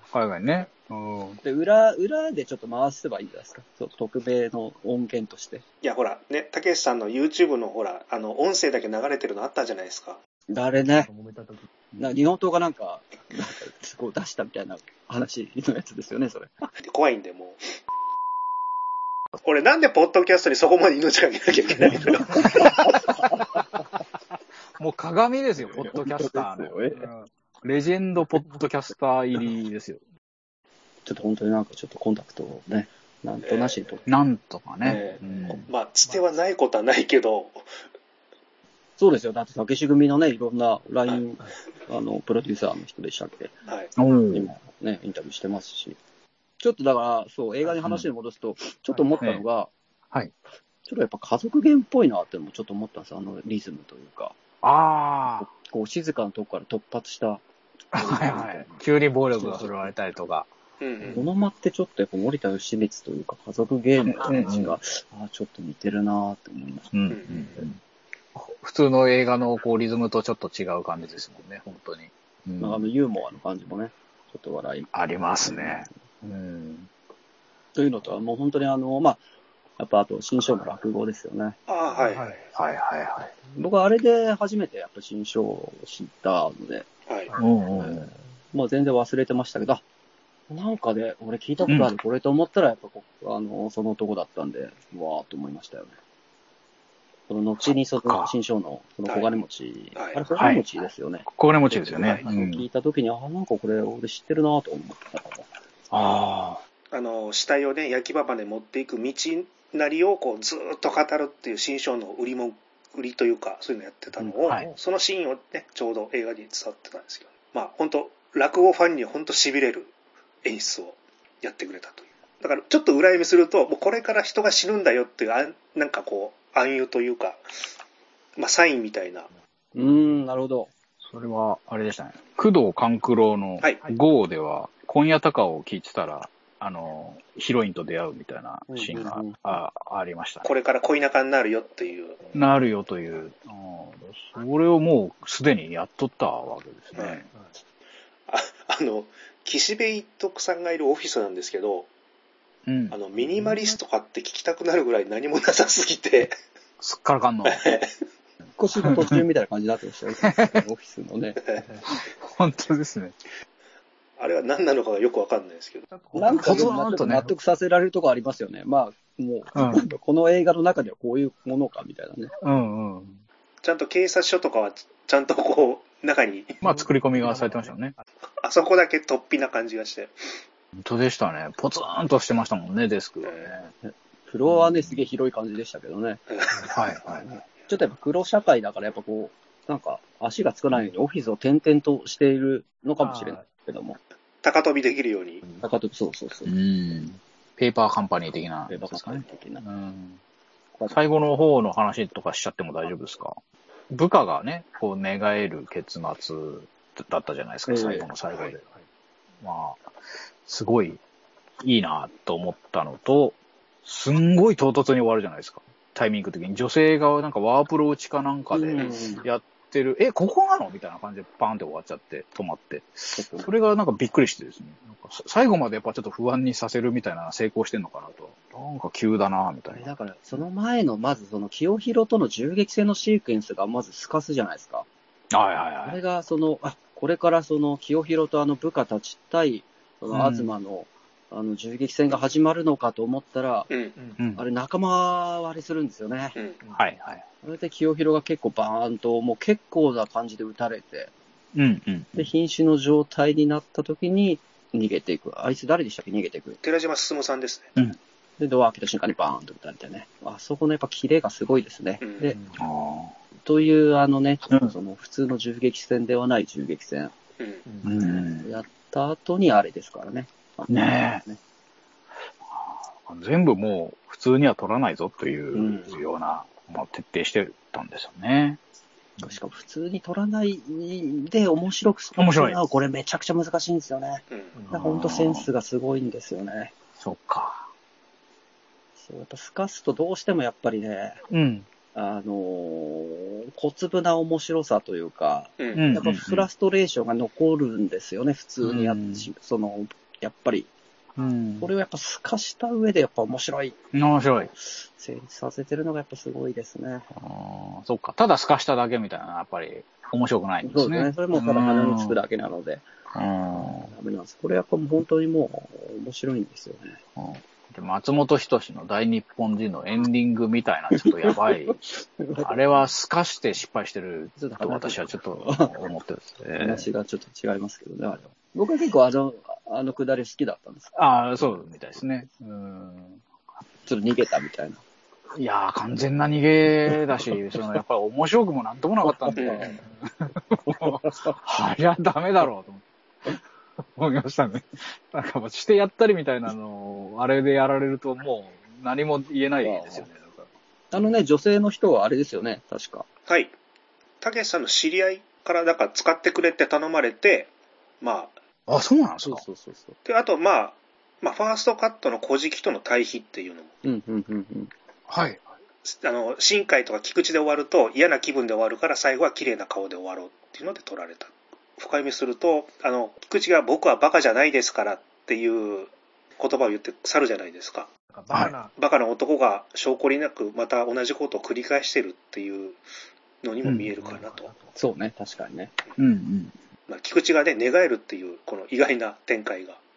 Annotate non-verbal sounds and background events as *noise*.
海外ね。うん。で、裏、裏でちょっと回せばいいんじゃないですか。そう匿名の音源として。いや、ほら、ね、たけしさんの YouTube のほら、あの、音声だけ流れてるのあったじゃないですか。誰ね、揉めた時な日本刀がなんか、なんかこう出したみたいな話のやつですよね、それ。怖いんで、もう。俺、なんでポッドキャストにそこまで命かけなきゃいけない *laughs* のよ。もう鏡ですよ、ポッドキャスターの。ですうんレジェンドポッドキャスター入りですよ。ちょっと本当になんかちょっとコンタクトをね、なんとなしにと、なんとかねえ。うんまあ、つてはないことはないけど、そうですよ。だって、竹志組のね、いろんな LINE、あの、プロデューサーの人でしたっけはい。おー今ね、インタビューしてますし。ちょっとだから、そう、映画に話に戻すと、ちょっと思ったのが、はい。ちょっとやっぱ家族弦っぽいなってのもちょっと思ったんですよ。あのリズムというか、ああ。こう静かなとこから突発した。はいはい。急に暴力が振るわれたりとか。うんうこん。の間ってちょっとやっぱ森田義満というか家族ゲームの感じが、ああ、ちょっと似てるなーって思いましうんうん普通の映画のこうリズムとちょっと違う感じですもんね、本当に。うた。なんかあん、のユーモアの感じもね、ちょっと笑い。ありますね。うん。というのとはもう本当にあの、まあ、やっぱあと新章の落語ですよね。ああ、はい。は。はいい。はいはいはい。僕はあれで初めてやっぱ新章を知ったので、うんえーもう全然忘れてましたけど、あなんかね、俺聞いたことある、これと思ったら、やっぱこう、あの、そのとこだったんで、うわーっと思いましたよね。その後に、そそっかの、新章の、その、はい小金持ち、はいあれ、小金持ちですよね。心持ちですよはねい。うそう聞んいたときに、あ、なんかこれ、俺知ってるなと思ったから。ああの、死体をね、焼き場まで持っていく道なりを、こう、ずーっと語るっていう新章の売りも、売りというか、そういうのやってたのを、うんはいそのシーンをね、ちょうど映画に伝わってたんですけど、まあ、本当落語ファンには本当痺れる演出をやってくれたという。だから、ちょっと裏読みすると、もうこれから人が死ぬんだよっていう、あんなんかこう、暗喩というか、まあ、サインみたいな。うーん、なるほど。あ。それは、あれでしたね。工藤官九郎のはい GO では、今夜高を聞いてたら、あの、ヒロインと出会うみたいなシーンがうんうんうんあありましたね。これから恋仲になるよっていう。なるよという。あーそれをもうすでにやっとったわけですはねい。ああの、岸辺一徳さんがいるオフィスなんですけど、うんあ。の、ミニマリストかって聞きたくなるぐらい何もなさすぎて、すっからかん *laughs* の。少しの途中みたいな感じになってましたよ。オフィスのね。 *laughs* 本当ですね。あれは何なのかがよくわかんないですけど。なんか、ほとんどね納得させられるとこありますよね。まあ、もう、うんなんかこの映画の中ではこういうものか、みたいなね。うんうん。ちゃんと警察署とかは、ちゃんとこう、中に、まあ、作り込みがされてましたよね。あそこだけ突飛な感じがして。本当でしたね。ポツンとしてましたもんね、デスクがね。フロアはね、すげえ広い感じでしたけどね。はいはい。ちょっとやっぱ黒社会だから、やっぱこう、なんか足がつかないようにオフィスを転々としているのかもしれないけども。高飛びできるように。高飛そうそうそうう。ん。ペーパーカンパニー的なレバですカかンね。的なう。ん。最後の方の話とかしちゃっても大丈夫ですか部下がね、こう、寝返る結末だったじゃないですえか、え最後の最後で。まあ、すごいいいなと思ったのと、すんごい唐突に終わるじゃないですか。タイミング的に。女性がなんかワープロ打ちかなんかうんでやってる、え、ここなのみたいな感じでパンって終わっちゃって、止まって。ちょっそれがなんかびっくりしてですね。なんかさ最後までやっぱちょっと不安にさせるみたいな成功してんのかなと。なんか急だなみたとあれいな。だから、その前の、まずその、清弘との銃撃戦のシークエンスが、まず透かすじゃないですか。はいはいあはれい。が、その、あ、これからその、清弘とあの部下たち対、その、うん東の、あの、銃撃戦が始まるのかと思ったら、うん。うん。あはれ仲間割れするんですよね。うん。いはい。あれで清弘が結構バーンと、もう結構な感じで撃たれて、うんうん。で、瀕死の状態になった時に逃げていく。あいつ誰でしたっけ逃げていく。寺島進さんですね。で、ドア開けた瞬間にバーンと撃たれてね。あそこのやっぱキレがすごいですね。うんで、ああ。というあのね、うんその普通の銃撃戦ではない銃撃戦うん。ううんん。やった後にあれですからね。ねえ。全部もう普通には取らないぞといううような、まあ、徹底してたんですよね。しかも普通に取らないで面白くす面白いこれめちゃくちゃ難しいんですよね。うん。ほんとセンスがすごいんですよね。そっか。そう、やっぱ透かすとどうしてもやっぱりね、うん。あのー小粒な面白さというか、う。うんん。やっぱフラストレーションが残るんですよね、普通にやっうんその、やっぱり、うん。これをやっぱ透かした上でやっぱ面白い、面白い。成立させてるのがやっぱすごいですね。あーそっか。ただ透かしただけみたいなのはやっぱり面白くないんでそうすですね。ね。それもただ鼻につくだけなので、うん。ダメなんです。これやっぱ本当にもう面白いんですよね。うんで松本人志の大日本人のエンディングみたいな、ちょっとやば *laughs* い。あれは透かして失敗してるちょっと私はちょっ *laughs* と思ってるんですね。話がちょっと違いますけどね、あれは。僕は結構あの、あのくだり好きだったんですああ、そうみたいですね。うんちょっと逃げたみたいな。いやー、完全な逃げ *laughs* だし、そのやっぱり面白くもなんともなかったんうんで、ありゃダメだろうと思って思いましたね。 *laughs* なんかもうしてやったりみたいなのを、あれでやられるともう何も言えないですよね。あのね、女性の人はあれですよね、確か。はい。たけしさんの知り合いから、だから使ってくれって頼まれて、まあ、あ、そうなんですかそうそうそう。で、あと、まあ、まあ、ファーストカットの古事記との対比っていうのも、うん、うん、うん、うん。はい。あの、新海とか菊池で終わると嫌な気分で終わるから最後は綺麗な顔で終わろうっていうので撮られた。深読みすると、あの、菊池が僕はバカじゃないですからっていう言葉を言って去るじゃないですか。なんかバカな、バカな男が証拠りなくまた同じことを繰り返してるっていうのにも見えるかなと。そうね、確かにね。うんうん。まあ、菊池がね、寝返るっていう、この意外な展開が。